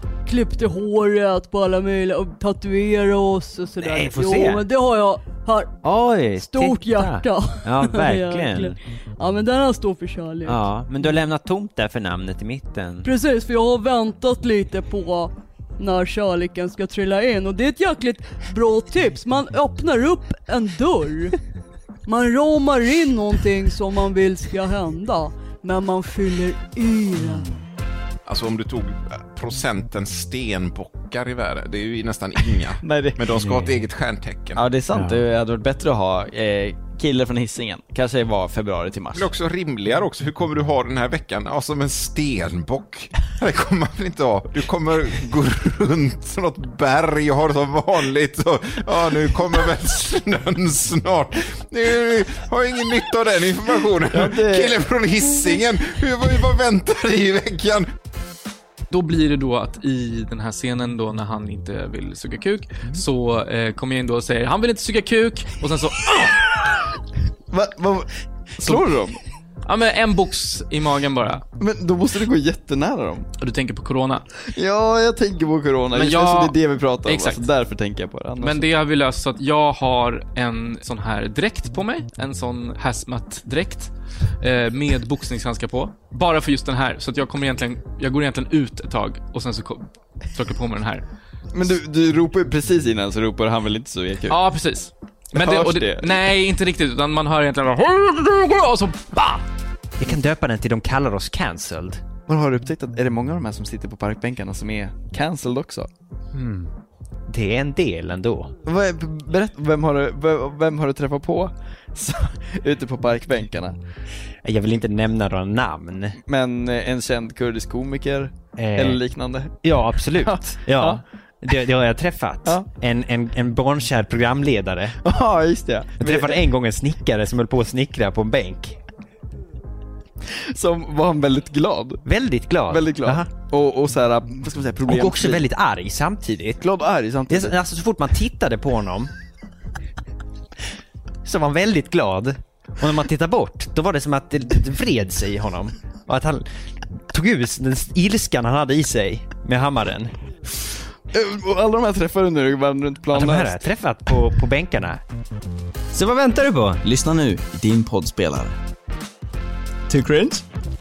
klippte håret på alla möjliga och tatuerade oss och sådär. Nej, få se. Jo, men det har jag här. Oj, Stort titta. hjärta. Ja, Verkligen. verkligen. Ja, men den har stor för kärlek. Ja, men du har lämnat tomt där för namnet i mitten. Precis, för jag har väntat lite på när kärleken ska trilla in och det är ett jäkligt bra tips. Man öppnar upp en dörr. Man ramar in någonting som man vill ska hända. Men man fyller i den. Alltså om du tog procenten stenbockar i världen, det är ju nästan inga. Nej, det- Men de ska ha ett eget stjärntecken. Ja, det är sant. Det hade varit bättre att ha eh, kille från hissingen. Kanske var februari till mars. Det är också rimligare också, hur kommer du ha den här veckan? Ja, som en stenbock. Det kommer man väl inte ha. Du kommer gå runt som något berg och ha det som vanligt. Och, ja, nu kommer väl snön snart. Nu har jag ingen nytta av den informationen. Killen från hissingen, hur, vad, vad väntar dig i veckan? Då blir det då att i den här scenen då när han inte vill suga kuk Mm. så eh, kommer jag in då och säger han vill inte suga kuk och sen så ah! Va, va, slår du dem? ja men en box i magen bara. Men då måste du gå jättenära dem. Och du tänker på corona. Ja, jag tänker på corona. Men Just jag- eftersom det är vi pratar om. Exakt. Alltså, därför tänker jag på det. Men det har vi löst så att jag har en sån här dräkt på mig, en sån hazmat-dräkt eh, med boxningshandskar på. Bara för just den här så att jag kommer egentligen, jag går egentligen ut ett tag och sen så ko- plockar jag på mig den här. Men du, du ropar ju precis innan så ropar han väl inte så mycket. Ja, precis. Men Hörs och det? Nej, inte riktigt utan man hör egentligen bara och så bam! Vi kan döpa den till De kallar oss cancelled. Men har du upptäckt att är det många av de här som sitter på parkbänkarna som är cancelled också? Det är en del ändå. Vad är- Berätta, vem har du, vem, vem har du träffat på så, ute på parkbänkarna? Jag vill inte nämna några namn. Eh, Men eh, en känd kurdisk komiker eller liknande? Ja, absolut. Ja. Ja. Det, det har jag träffat. Ja. En, en, en barnkär programledare. Ja, just det. Jag träffade en gång en snickare som höll på att snickra på en bänk. Som var han väldigt glad. Väldigt glad. Väldigt glad. Aha. Och, och så här, vad ska man säga, problem. Och också väldigt arg samtidigt. glad och arg Det är, samtidigt. så- alltså så fort man tittade på honom så var han väldigt glad. Och när man tittar bort, då var det som att det, det vred sig i honom. Och att han tog ut den ilskan han hade i sig med hammaren. Eh, Och alla de här träffar du nu, vann runt Att de här har planlöst. jag träffat på, på bänkarna. Så vad väntar du på? Lyssna nu i din poddspelare. Too cringe?